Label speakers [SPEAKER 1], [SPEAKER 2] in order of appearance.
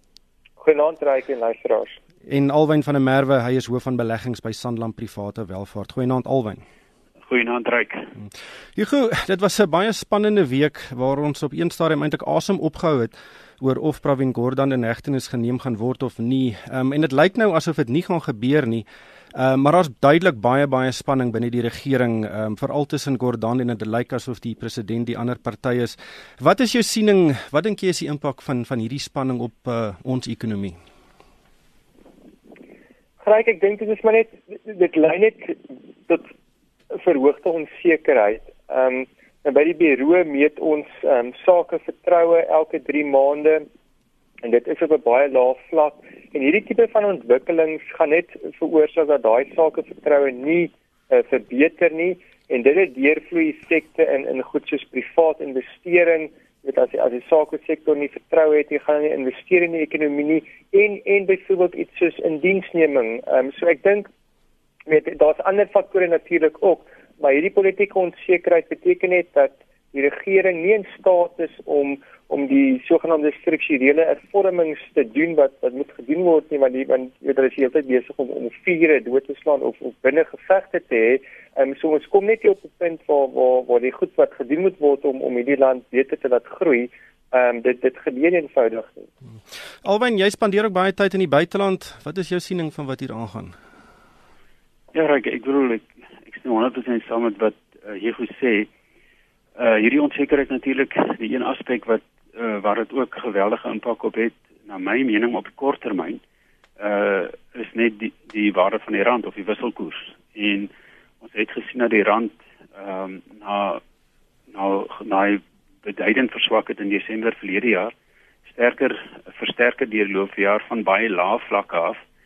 [SPEAKER 1] Goeienaand Ryk en luisteraars.
[SPEAKER 2] En Alwyn van der Merwe, hy is hoof van beleggings by Sanlam Private Welvaart. Goeienaand Alwyn.
[SPEAKER 3] Goeienaand Ryk.
[SPEAKER 2] Hugo, dit was 'n baie spannende week waar ons op een stadium eintlik asem opgehou het oor of Pravin Gordhan in hegtenis geneem gaan word of nie. Ehm um, en dit lyk nou asof dit nie gaan gebeur nie. Ehm uh, maar daar's duidelik baie baie spanning binne die regering, ehm um, veral tussen Gordhan en dit lyk asof die president die ander party is. Wat is jou siening? Wat dink jy is die impak van van hierdie spanning op uh, ons ekonomie?
[SPEAKER 1] Gryk, ek dink dit is maar net dit lei net tot verhoogde onsekerheid. Ehm um, En by die bureau meet ons ehm um, sake vertroue elke 3 maande. En dit is op 'n baie lae vlak. En hierdie tipe van ontwikkelings gaan net veroorsaak dat daai sake vertroue nie uh, verbeter nie. En dit het deurvloei effekte in in goed soos privaat investering. Met as as die sake sektor nie vertroue het jy gaan nie investeer in die ekonomie nie. En en byvoorbeeld iets soos indiensneming. Ehm um, so ek dink met daar's ander faktore natuurlik ook maar hierdie politieke onsekerheid beteken net dat die regering nie in staat is om om die sogenaamde strukturele hervormings te doen wat wat moet gedoen word nie want die want weet hulle is heeltyd besig om om vure dood te slaan of of binne gevegte te hê. Ehm um, so ons kom net op 'n punt waar waar waar die goed wat gedoen moet word om om hierdie land beter te laat groei. Ehm um, dit dit gebeur eenvoudig nie.
[SPEAKER 2] Alwen jy spandeer ook baie tyd in die buiteland. Wat is jou siening van wat hier aangaan?
[SPEAKER 3] Ja, ek ek bedoel ek nie 100% saam met wat uh, jy gesê. Uh hierdie onsekerheid natuurlik die een aspek wat uh waar dit ook geweldige impak op het na my mening op kort termyn uh is net die die waarde van die rand of die wisselkoers. En ons het gesien dat die rand ehm um, na nou na beduidend verswak het in Desember verlede jaar sterker versterker deur loop jaar van baie lae vlakke af